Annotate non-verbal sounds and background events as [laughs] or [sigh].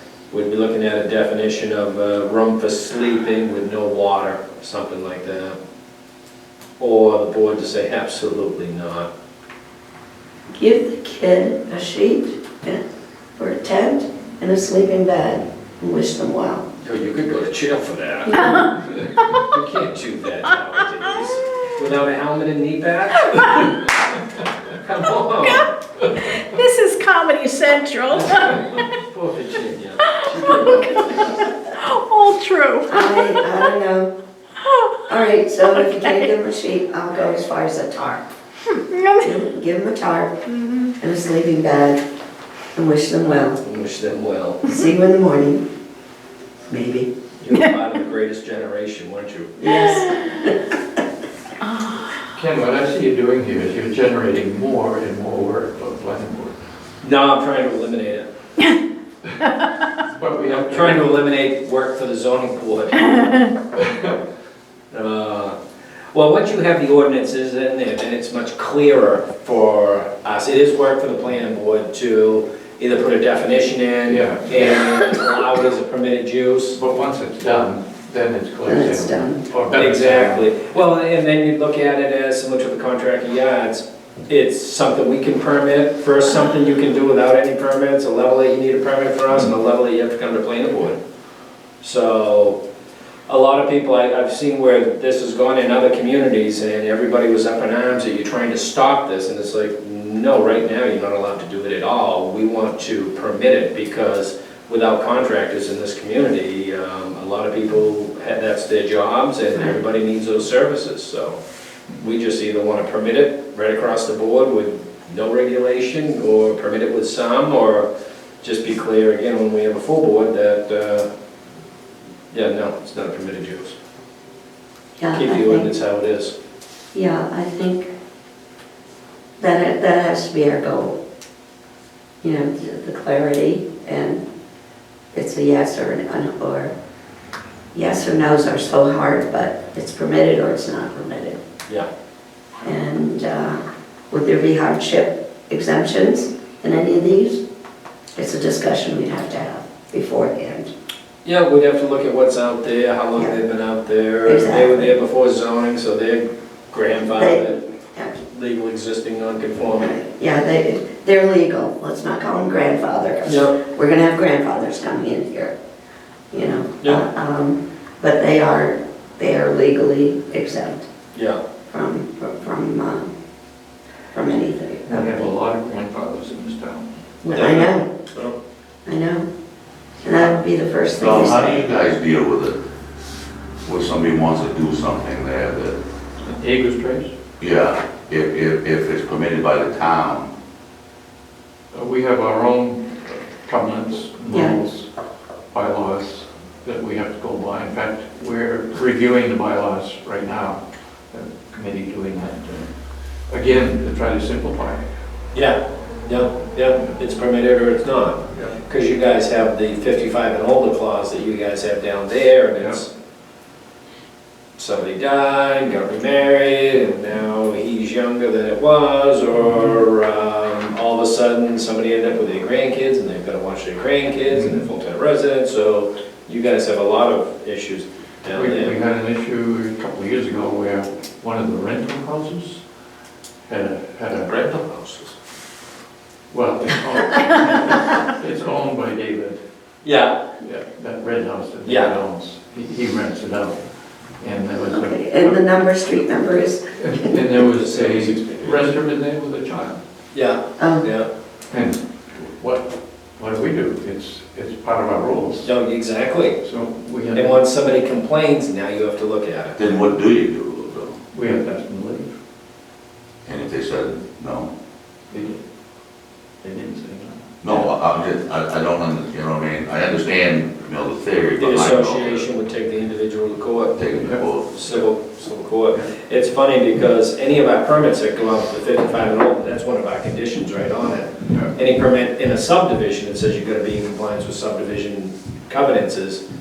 we'd be looking at a definition of a room for sleeping with no water, something like that. Or the board to say absolutely not. Give the kid a sheet and- or a tent and a sleeping bag and wish [laughs] them well. Yo, you could go to jail for that. You can't do that nowadays. Without a helmet and knee pad? [laughs] Come on, This is Comedy Central. [laughs] poor Virginia. All true. [gasps] I, I don't know. All right, so if you can't give them a sheet, I'll go as far as a tarp. Give give them a tarp and a sleeping bag and wish them well. Wish them well. See you in the morning, maybe. You're part of the greatest generation, weren't you? Yes, Ken, what I see you doing here is you're generating more and more work for the planning [laughs] board. No, I'm trying to eliminate it. But we have. I'm trying to eliminate work for the zoning board. Uh, Well, once you have the ordinances in there, then it's much clearer for us. It is work for the planning board to either put a definition in Yeah. and allow it as a permitted use. But once it's done, then it's closed. Then it's done. Or better. Exactly. Well, and then you look at it as similar to the contract of yards. It's something we can permit, first something you can do without any permits, a level that you need a permit for us, and a level that you have to come to planning board. So, a lot of people, I, I've seen where this has gone in other communities, and everybody was up in arms that you're trying to stop this, and it's like, no, right now, you're not allowed to do it at all. We want to permit it, because without contractors in this community, um, a lot of people, ha- that's their jobs, and everybody needs those services, so. We just either wanna permit it right across the board with no regulation, or permit it with some, or just be clear again when we have a full board that, uh, yeah, no, it's not a permitted use. yeah, I Keep the think, ordinance how it is. yeah, I think that, that has to be our goal. You know, the the clarity and it's a yes or an, an- or, yes or no's are so hard, but it's permitted or it's not permitted. Yeah. And uh, would there be hardship exemptions in any of these? It's a discussion we'd have to have beforehand. Yeah, we'd have to look at what's out there, how long they've been out there. They were Exactly. there before zoning, so they're grandfathered, Yeah. legal existing non-conforming. Yeah, they, they're legal, let's not call them grandfather, 'cause Yeah. we're gonna have grandfathers coming in here, you know? Yeah. Um, But they are, they are legally exempt Yeah, from, from, um, from anything. We have a lot of grandfathers in this town. I know, well, I know, and that would be the first thing So you how do say. you guys deal with it? When somebody wants to do something there that, Eagles Trace, yeah, if, if, if it's permitted by the town, uh, we have our own covenants, Yeah. rules, bylaws that we have to go by. In fact, we're reviewing the bylaws right now, the committee doing that. uh, Again, to try to simplify. it. Yeah, yeah, yeah, it's permitted or it's not. Yeah. Because you guys have the 55 and older clause that you guys have down there, and it's, somebody died, got remarried, and now he's younger than it was, or um, all of a sudden, somebody ended up with their grandkids, and they've got to watch their grandkids, and they're full-time residents, so you guys have a lot of issues down We, we there. had an issue a couple of years ago where one of the rental houses had a, had a, Rental houses. well, it's owned- [laughs] it's owned by David, Yeah, yeah, that red house that he Yeah. owns. He- He rents it out. And there was Okay, And the a, number, street number is, and there was a renter in there with a child. yeah, um, yeah, And what, what do we do? It's, it's part of our rules. no, exactly. So we And had, once somebody complains, now you have to look at it. then what do you do though? we had to ask them to leave. And if they said, no, They didn't, they didn't say no. no, I- I'm just, I, I don't, under- you know what I mean? I understand, you know, the theory The behind all this. association would take the individual to court, Taking the vote. civil, civil court. It's funny because any of our permits that go out to fifty-five and older, that's one of our conditions right on it. Yeah. Any permit in a subdivision that says you've got to be in compliance with subdivision covenants is,